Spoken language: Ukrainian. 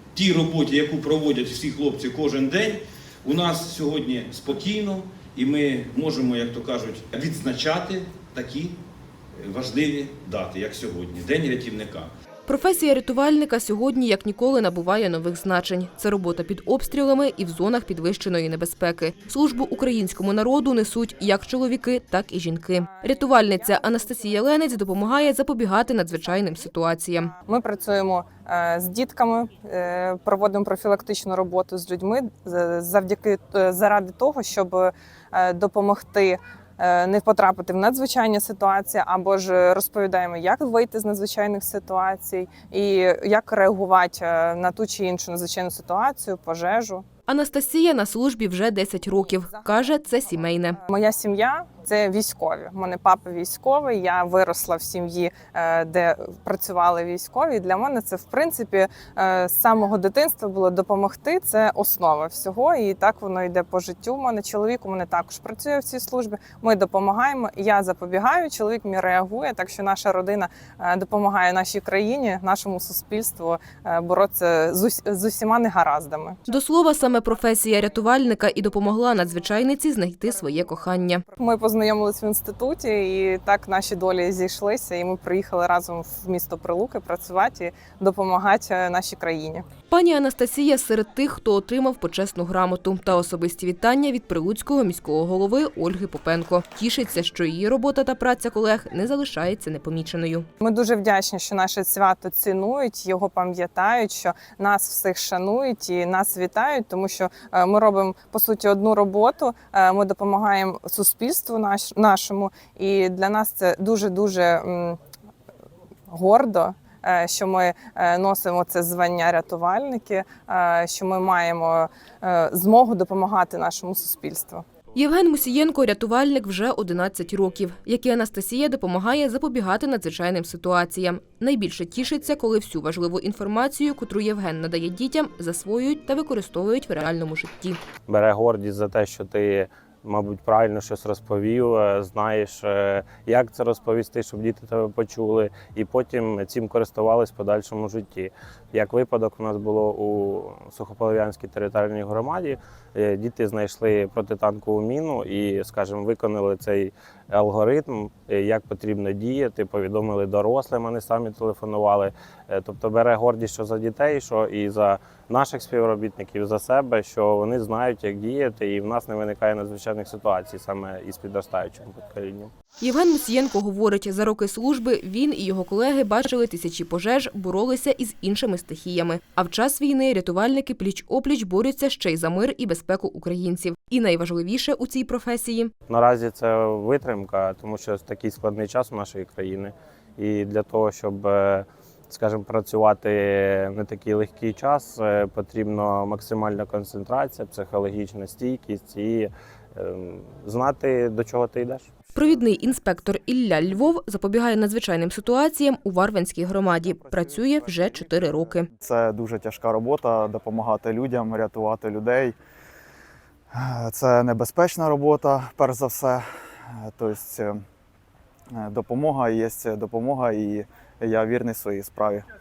тій роботі, яку проводять всі хлопці кожен день, у нас сьогодні спокійно, і ми можемо, як то кажуть, відзначати такі важливі дати, як сьогодні, День рятівника. Професія рятувальника сьогодні як ніколи набуває нових значень. Це робота під обстрілами і в зонах підвищеної небезпеки. Службу українському народу несуть як чоловіки, так і жінки. Рятувальниця Анастасія Ленець допомагає запобігати надзвичайним ситуаціям. Ми працюємо е, з дітками, е, проводимо профілактичну роботу з людьми завдяки е, заради того, щоб допомогти. Е, Не потрапити в надзвичайні ситуації, або ж розповідаємо, як вийти з надзвичайних ситуацій і як реагувати е, на ту чи іншу надзвичайну ситуацію, пожежу. Анастасія на службі вже 10 років. Каже, це сімейне. Моя сім'я це військові. У мене папа військовий. Я виросла в сім'ї, е, де працювали військові. Для мене це в принципі е, з самого дитинства було допомогти. Це основа всього, і так воно йде по життю. У мене чоловік у мене також працює в цій службі. Ми допомагаємо. Я запобігаю. Чоловік мій реагує. Так що наша родина е, допомагає нашій країні, нашому суспільству боротися з з усіма негараздами. До слова, саме професія рятувальника і допомогла надзвичайниці знайти своє кохання. Ми познайомились в інституті, і так наші долі зійшлися. І ми приїхали разом в місто Прилуки працювати і допомагати нашій країні. Пані Анастасія серед тих, хто отримав почесну грамоту та особисті вітання від прилуцького міського голови Ольги Попенко. Тішиться, що її робота та праця колег не залишається непоміченою. Ми дуже вдячні, що наше свято цінують, його пам'ятають, що нас всіх шанують і нас вітають, тому що е, ми робимо по суті одну роботу. е, Ми допомагаємо суспільству наш, нашому, і для нас це дуже дуже гордо. е, Що ми е, носимо це звання рятувальники, е, що ми маємо змогу допомагати нашому суспільству. Євген Мусієнко рятувальник вже 11 років. Як і Анастасія допомагає запобігати надзвичайним ситуаціям. Найбільше тішиться, коли всю важливу інформацію, котру Євген надає дітям, засвоюють та використовують в реальному житті. бере гордість за те, що ти, мабуть, правильно щось розповів, е, знаєш, е, як це розповісти, щоб діти тебе почули, і потім цим користувались в подальшому житті. Як випадок у нас було у Сухополов'янській територіальній громаді, е, діти знайшли протитанкову міну і, скажімо, виконали цей алгоритм, як потрібно діяти, повідомили дорослим, вони самі телефонували. Тобто бере гордість, що за дітей, що і за наших співробітників, за себе, що вони знають, як діяти, і в нас не виникає надзвичайних ситуацій саме із підростаючим поколінням. Євген Мусієнко говорить, за роки служби він і його колеги бачили тисячі пожеж, боролися із іншими стихіями. А в час війни рятувальники пліч-опліч борються ще й за мир і безпеку українців. І найважливіше у цій професії Наразі це витримка, тому що такий складний час у нашої країни. І для того, щоб, е, скажімо, працювати не такий легкий час, е, потрібна максимальна концентрація, психологічна стійкість і ем, знати, до чого ти йдеш. Провідний інспектор Ілля Львов запобігає надзвичайним ситуаціям у Варванській громаді. Працює вже чотири роки. Це дуже тяжка робота допомагати людям, рятувати людей. Це небезпечна робота, перш за все. Тобто е, допомога є допомога, і я вірний своїй справі.